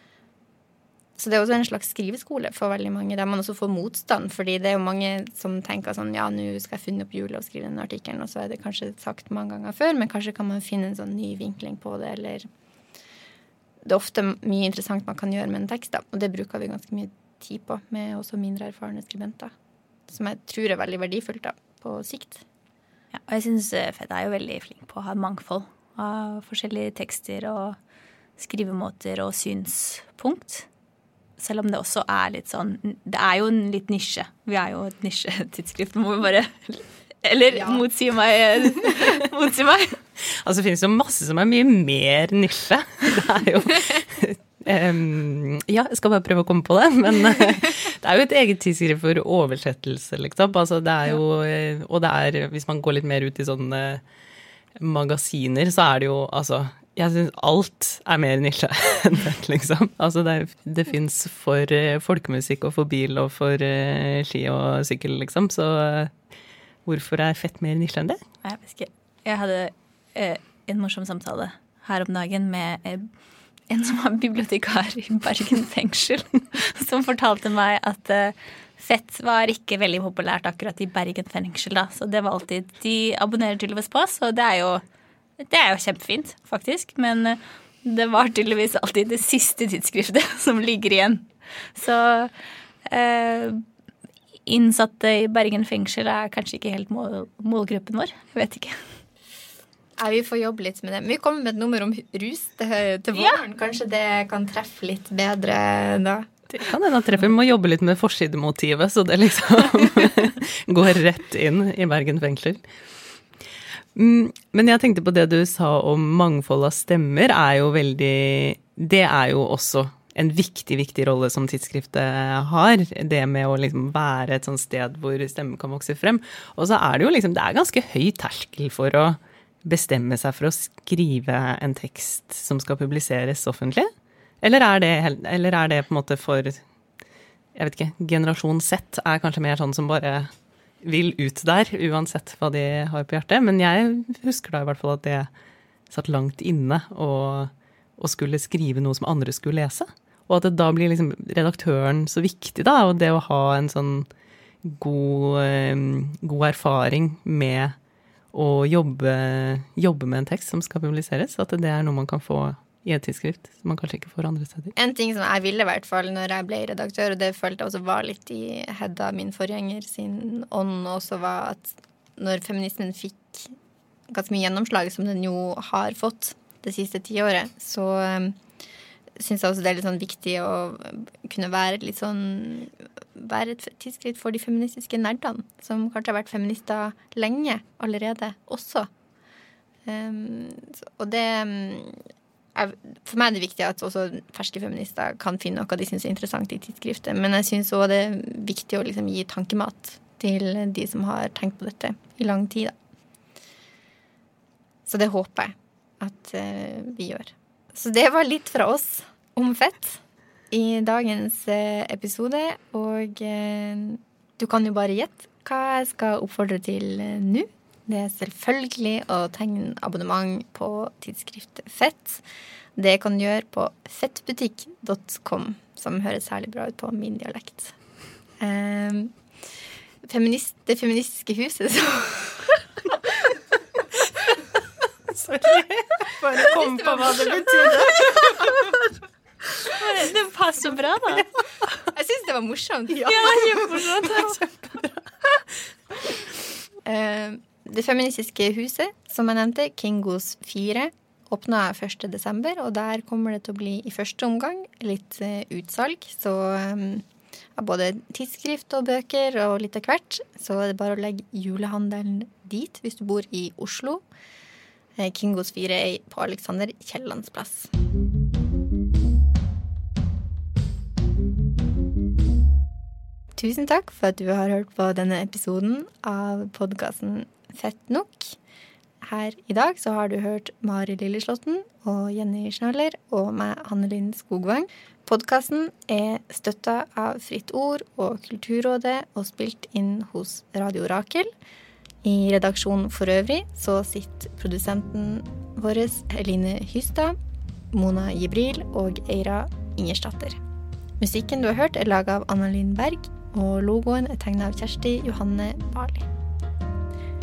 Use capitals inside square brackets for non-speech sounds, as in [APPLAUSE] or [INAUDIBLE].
Så det er også en slags skriveskole for veldig mange, der man også får motstand. fordi det er jo mange som tenker sånn ja, nå skal jeg finne opp hjulet og skrive den artikkelen, og så er det kanskje sagt mange ganger før, men kanskje kan man finne en sånn ny vinkling på det, eller Det er ofte mye interessant man kan gjøre med en tekst, da, og det bruker vi ganske mye tid på med også mindre erfarne skribenter. Som jeg tror er veldig verdifullt da, på sikt. Ja, og jeg syns Fedda er jo veldig flink på å ha mangfold av forskjellige tekster og skrivemåter og synspunkt. Selv om det også er litt sånn Det er jo en litt nisje. Vi er jo et nisjetidsskrift, må vi bare Eller ja. motsi meg. [LAUGHS] motsi meg. Altså det finnes jo masse som er mye mer nisje. Det er jo um, Ja, jeg skal bare prøve å komme på det. Men det er jo et eget tidsskrift for oversettelse, liksom. Altså det er jo eh, Og det er, hvis man går litt mer ut i sånne magasiner, så er det jo altså jeg syns alt er mer nisje enn det, liksom. Altså det, det fins for uh, folkemusikk og for bil og for uh, ski og sykkel, liksom. Så uh, hvorfor er fett mer nisje enn det? Jeg vet ikke. Jeg hadde en morsom samtale her om dagen med en som var bibliotekar i Bergen fengsel, [LAUGHS] som fortalte meg at fett var ikke veldig populært akkurat i Bergen fengsel, da. Så det var alltid De abonnerer tydeligvis på oss, og det er jo det er jo kjempefint, faktisk. Men eh, det var tydeligvis alltid det siste tidsskriftet [LAUGHS] som ligger igjen. Så eh, innsatte i Bergen fengsel er kanskje ikke helt mål, målgruppen vår. Jeg vet ikke. Ja, vi får jobbe litt med det. Men vi kommer med et nummer om rus til, til våren. Ja. Kanskje det kan treffe litt bedre da? Det kan hende at treffer. Må jobbe litt med forsidemotivet, så det liksom [LAUGHS] går rett inn i Bergen fengsel. Mm, men jeg tenkte på det du sa om mangfold av stemmer, er jo veldig Det er jo også en viktig, viktig rolle som tidsskriftet har. Det med å liksom være et sånt sted hvor stemmen kan vokse frem. Og så er det jo liksom Det er ganske høy terskel for å bestemme seg for å skrive en tekst som skal publiseres offentlig? Eller er det, eller er det på en måte for Jeg vet ikke. Generasjon Z er kanskje mer sånn som bare vil ut der, uansett hva de har på hjertet. Men jeg husker da i hvert fall at det satt langt inne og skulle skrive noe som andre skulle lese. Og at det da blir liksom redaktøren så viktig, da. Og det å ha en sånn god, god erfaring med å jobbe, jobbe, med en tekst som skal publiseres. At det er noe man kan få i et tidsskrift som man kanskje ikke får andre steder. En ting som jeg ville, i hvert fall når jeg ble redaktør, og det følte jeg også var litt i Hedda, min forgjenger, sin ånd, også var at når feminismen fikk ganske mye gjennomslag, som den jo har fått det siste tiåret, så um, syns jeg også det er litt sånn viktig å kunne være litt sånn være et tidsskritt for de feministiske nerdene, som kanskje har vært feminister lenge allerede også. Um, og det er, For meg er det viktig at også ferske feminister kan finne noe de syns er interessant i tidsskriftet, men jeg syns òg det er viktig å liksom gi tankemat til de som har tenkt på dette i lang tid. Da. Så det håper jeg at uh, vi gjør. Så det var litt fra oss om fett i dagens eh, episode. Og eh, du kan jo bare gjette hva jeg skal oppfordre til eh, nå. Det er selvfølgelig å tegne abonnement på tidsskriftet Fett. Det kan du gjøre på fettbutikk.com, som høres særlig bra ut på min dialekt. Um, feminist, det feministiske huset, så [LAUGHS] Sorry. Bare kom på hva det betydde. Det passer bra, da. Jeg syns det var morsomt. Ja, kjempemorsomt. uh, [LAUGHS] det feministiske huset, som jeg nevnte, Kingos 4, åpna 1.12., og der kommer det til å bli i første omgang litt uh, utsalg. Så um, av både tidsskrift og bøker og litt av hvert. Så det bare å legge julehandelen dit hvis du bor i Oslo. Uh, Kingos 4 er på Alexander Kiellands plass. Tusen takk for at du har hørt på denne episoden av podkasten Fett nok. Her i dag så har du hørt Mari Lilleslåtten og Jenny Schnaller og meg, Hannelin Skogvang. Podkasten er støtta av Fritt Ord og Kulturrådet og spilt inn hos Radio Rakel. I redaksjonen for øvrig så sitter produsenten vår Eline Hystad, Mona Jibril og Eira Ingersdatter. Musikken du har hørt, er laga av Annalinn Berg og logoen er tegna av Kjersti Johanne Barli.